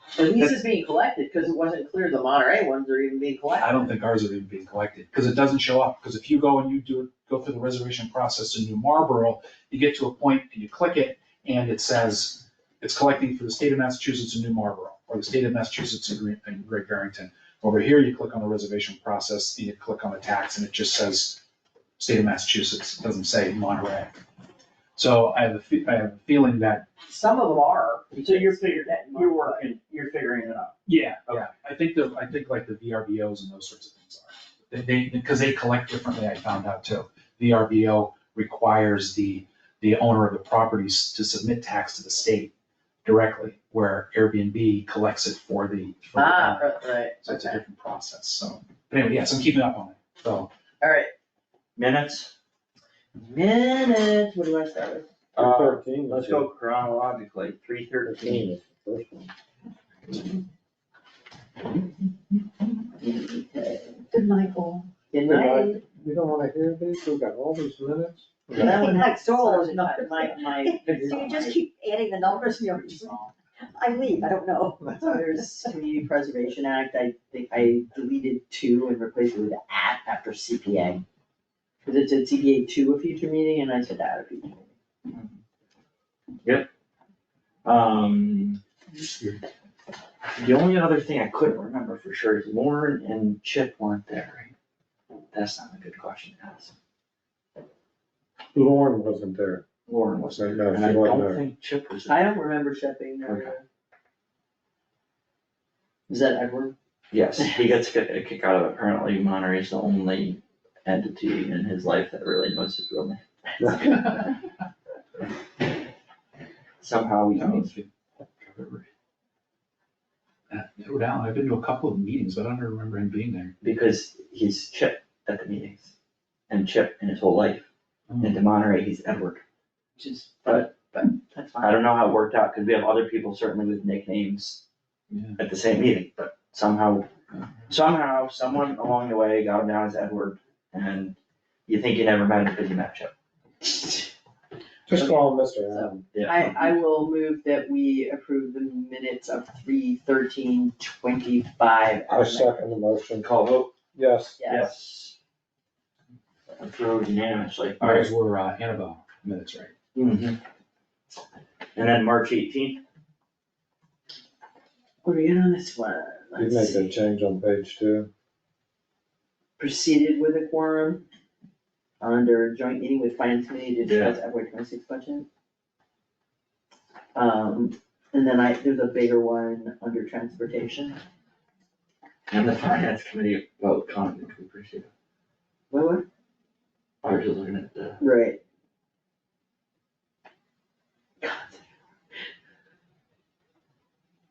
At least it's being collected, cause it wasn't clear the Monterey ones are even being collected. I don't think ours are even being collected, because it doesn't show up, because if you go and you do, it- go through the reservation process in New Marlboro, you get to a point, and you click it, and it says, it's collecting for the state of Massachusetts in New Marlboro, or the state of Massachusetts in Great, in Great Barrington. Over here, you click on the reservation process, and you click on the tax, and it just says, state of Massachusetts, it doesn't say Monterey. So I have a, fe- I have a feeling that, Some of them are. So you're figuring, that you're working, you're figuring it out. yeah, yeah, I think the, I think like the VRBOs and those sorts of things are. They- They, because they collect differently, I found out too. The RBO requires the, the owner of the properties to submit tax to the state directly, where Airbnb collects it for the. for the Ah, owner. right, right, So it's a okay, different process, so, but anyway, yes, I'm keeping up on it, so. alright, Minutes, minutes, what do I start with? uh, Thirteen. let's go chronologically, three thirteen. Thirteen is the first one. Good Michael. Good Good night. You don't wanna hear these, we got all these minutes. That one, Next door. is not my, my. So you just keep adding the numbers, and you're just, I leave, I don't know. So there's Community Preservation Act, I think I deleted two and replaced it with at after CPA. Cause it said CPA to a future meeting and I said at a future meeting. Um, the only other thing I couldn't remember for sure is Lauren and Chip weren't there, right? That's not a good question to ask. Lauren wasn't there. Lauren was there, No, she and I wasn't don't there. think Chip was there. I don't remember shipping there. Is that Edward? Yes, he gets ki- a kick out of it. Apparently Monterey's the only entity in his life that really knows his real name. Somehow he Oh, knows. Uh, No doubt, I've been to a couple of meetings, but I don't remember him being there. Because he's Chip at the meetings, and Chip in his whole life, and to Monterey, he's Edward. Which is, But- but that's I fine. don't know how it worked out, because we have other people certainly with nicknames Yeah. at the same meeting, but somehow, somehow, someone along the way got him down as Edward, and you think you never met him because you met Chip. Just call him Mr. Allen. Yeah. I, I will move that we approve the minutes of three thirteen twenty-five. I second the motion. Call vote. Yes. Yes. Approved unanimously. Ours were uh, Annabelle minutes, right? Mhm. And then March eighteenth, What are you on this one? You Let's made see. that change on page two. Proceeded with a quorum under joint meeting with finance committee to discuss FY twenty-six budget. Um, and then I, there's a bigger one under transportation. and the finance committee vote conduct, we appreciate it. What, what? I was just looking at the, Right.